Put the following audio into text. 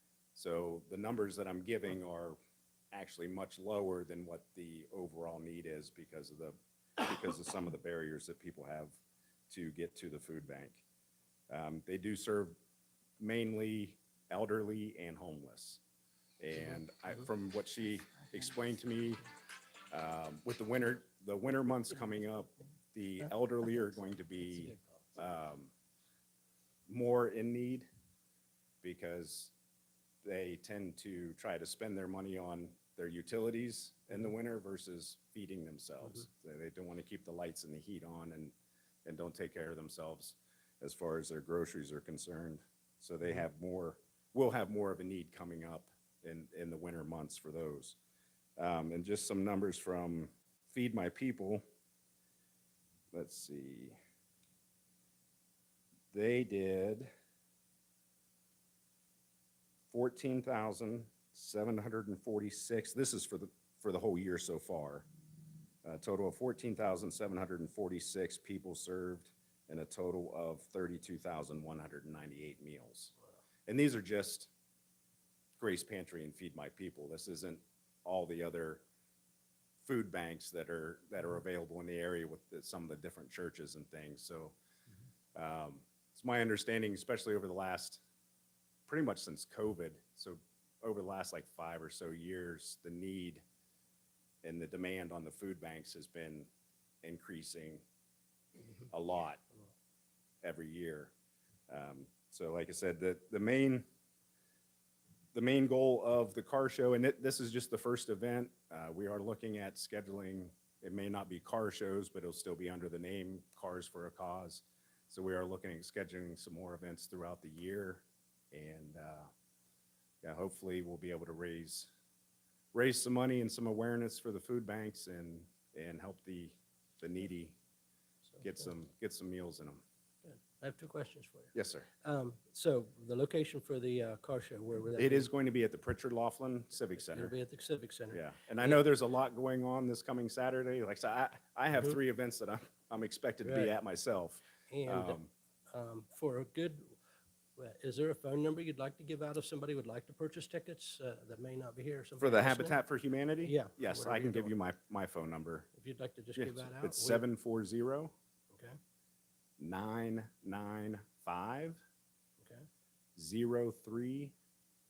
So the numbers that I'm giving are actually much lower than what the overall need is because of the, because of some of the barriers that people have to get to the food bank. Um, they do serve mainly elderly and homeless. And I, from what she explained to me, um, with the winter, the winter months coming up, the elderly are going to be, um, more in need because they tend to try to spend their money on their utilities in the winter versus feeding themselves. They- They don't want to keep the lights and the heat on and, and don't take care of themselves as far as their groceries are concerned. So they have more, will have more of a need coming up in, in the winter months for those. Um, and just some numbers from Feed My People. Let's see. They did fourteen thousand seven hundred and forty-six. This is for the, for the whole year so far. A total of fourteen thousand seven hundred and forty-six people served and a total of thirty-two thousand one hundred and ninety-eight meals. And these are just Grace Pantry and Feed My People. This isn't all the other food banks that are, that are available in the area with the- some of the different churches and things. So um, it's my understanding, especially over the last, pretty much since COVID, so over the last like five or so years, the need and the demand on the food banks has been increasing Mm-hmm. a lot every year. Um, So like I said, the, the main, the main goal of the car show, and it- this is just the first event, uh, we are looking at scheduling, it may not be car shows, but it'll still be under the name Cars for a Cause. So we are looking at scheduling some more events throughout the year. And, uh, yeah, hopefully we'll be able to raise, raise some money and some awareness for the food banks and, and help the, the needy get some, get some meals in them. I have two questions for you. Yes, sir. Um, so the location for the, uh, car show, where would that be? It is going to be at the Pritchard Laughlin Civic It'll Center. be at the Civic Center. Yeah, and I know there's a lot going on this coming Saturday. Like, so I, I have Mhm. three events that I'm, I'm expected to Right. be at myself. And, Um, um, for a good, well, is there a phone number you'd like to give out if somebody would like to purchase tickets, uh, that may not be here? For the somebody listening? Habitat for Humanity? Yeah, Yes, whatever I you're can give doing. you my, my phone number. If you'd like to just Yes, give that out. It's we- seven four zero Okay, nine nine five okay, zero three